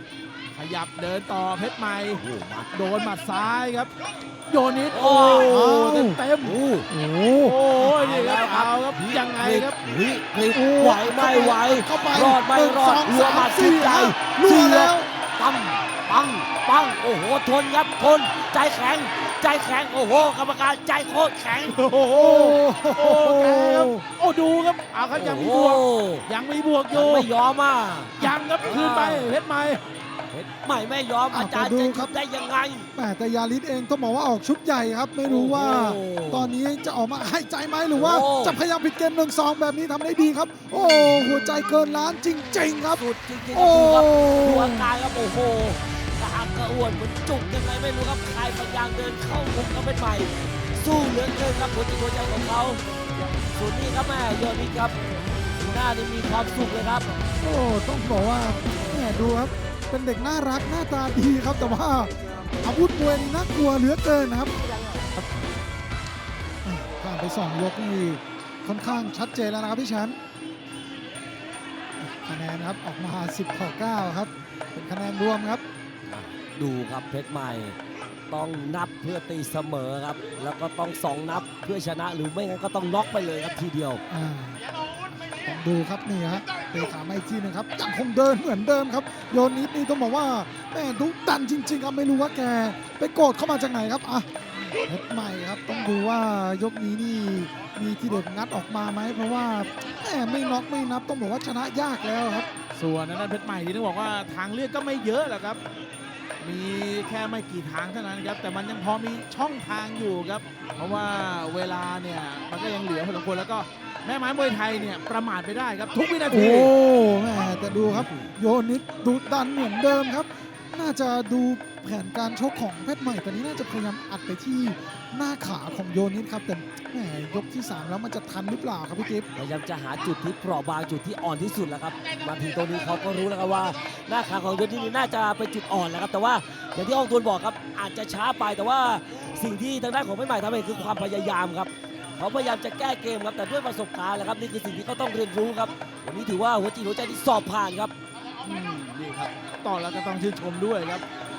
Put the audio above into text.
ขยับเดินต่อเพชรใหม่โอ้โหมัดโดนหมัดซ้ายครับ โยนิดโอ้โอ้โหเต็มเต็มๆโอ้โอ้โหโอ้ยนี่ครับเอาครับยังไงครับวิกฤตโอ้ไหวไม่ไหวเข้าไปรอดไม่รอดหนึ่งสองหัวหมัดสามสี่ชุดใหญ่ห้ารัวแล้วปังปังปังโอ้โหทนครับทนใจแข็ง ใจแข็งโอ้โหกรรมการใจโคตรแข็งโอ้โหโอ้โอ้โหแกครับโอ้ดูครับเอาครับยังมีบวกโอ้ยังมีบวกอยังยู่ไม่ยอมอะยังครับคืนไปเพชรใหม่เพชรใหม่ไม่ยอมอ้าวอาจารย์ขอดูจะหครัยุบดได้ยังไงแหมแต่ยาลิสเองต้องบอกว่าออกชุดใหญ่ครับ ไม่รู้ว่าโอ้โหตอนนี้จะออกมาให้ใจไหมหรือว่าโอ้จะพยายามปิดเกมหนึ่งสองแบบนี้ทำได้ดีครับ โอ้หัวใจเกินล้านจริง ๆ ครับสุดจริงๆคโอ้รับดูครับดูอาการครับโอ้โห กระอักกระอ่วนเหมือนจุกยังไงไม่รู้ครับใครพยายามเดินเข้ามุมก็เป็นใหม่ สู้เหลือเกินครับหัวจิตหัวใจของเขาส่วนนี้ครับแม่โยนิดครับหน้านี่มีความสุขเลยครับ โอ้ต้องบอกว่าแหมดูครับเป็นเด็กน่ารักหน้าตาดีครับ แต่ว่าอาวุธมวยนี่น่ากลัวเหลือเกินนะครับผ่านไปสองยกนี่ค่อนข้างชัดเจนแล้วนะครับพี่แชมป์คะแนนครับออกมา 10ต่อ9ครับ เป็นคะแนนรวมครับ ดูครับเพชรใหม่ ต้องนับเพื่อตีเสมอครับ แล้วก็ต้องสองนับเพื่อชนะหรือไม่งั้นก็ต้องน็อกไปเลยครับทีเดียวอ่าต้องดูครับนี่ฮะเตะขามาอีกทีหนึงครับยังคงเดินเหมือนเดิมครับ โยนนิดนี่ต้องบอกว่าแม่ดุดันจริงๆครับไม่รู้ว่าแกไปโกรธเข้ามาจากไหนครับอะเพชรใหม่ครับต้องดูว่ายกนี้นี่มีทีเด็ดงัดออกมาไหมเพราะว่าแม่ไม่น็อกไม่นับต้องบอกว่าชนะยากแล้วครับ ส่วนนั้นเพชรใหม่ที่ต้องบอกว่าทางเลือกก็ไม่เยอะแหละครับ มีแค่ไม่กี่ทางเท่านั้นครับแต่มันยังพอมีช่องทางอยู่ครับ เพราะว่าเวลาเนี่ยมันก็ยังเหลือพอสมควรแล้วก็แม่ไม้มวยไทยเนี่ยประมาทไปได้ครับทุกวินาที โอ้แม่แต่ดูครับ โยนิดดุดันเหมือนเดิมครับาจะดูแผนการชกของเพชรใหม่ตอนนี้น่าจะพยายามอัดไปที่หน้าขาของโยนิดครับแต่แหมยกที่ 3 แล้วมันจะทันหรือเปล่าครับพี่กิฟต์พยายามจะหาจุดที่เปราะบางจุดที่อ่อนที่สุดแล้วครับมาถึงตรงนี้เขาก็รู้แล้วครับว่า หน้าขาของโยนินี่น่าจะเป็นจุดอ่อนแล้วครับ แต่ว่าอย่างที่อองตวนบอกครับอาจจะช้าไปแต่ว่าสิ่งที่ทางด้านของเพชรใหม่ทำเองคือความพยายามครับเขาพยายามจะแก้เกมครับแต่ด้วยประสบการณ์แหละครับนี่คือสิ่งที่เขาต้องเรียนรู้ครับวันนี้ถือว่าหัวจิตหัวใจที่สอบผ่านครับ อืมนี่ครับต่อแล้วก็ต้องชื่นชมด้วยครับ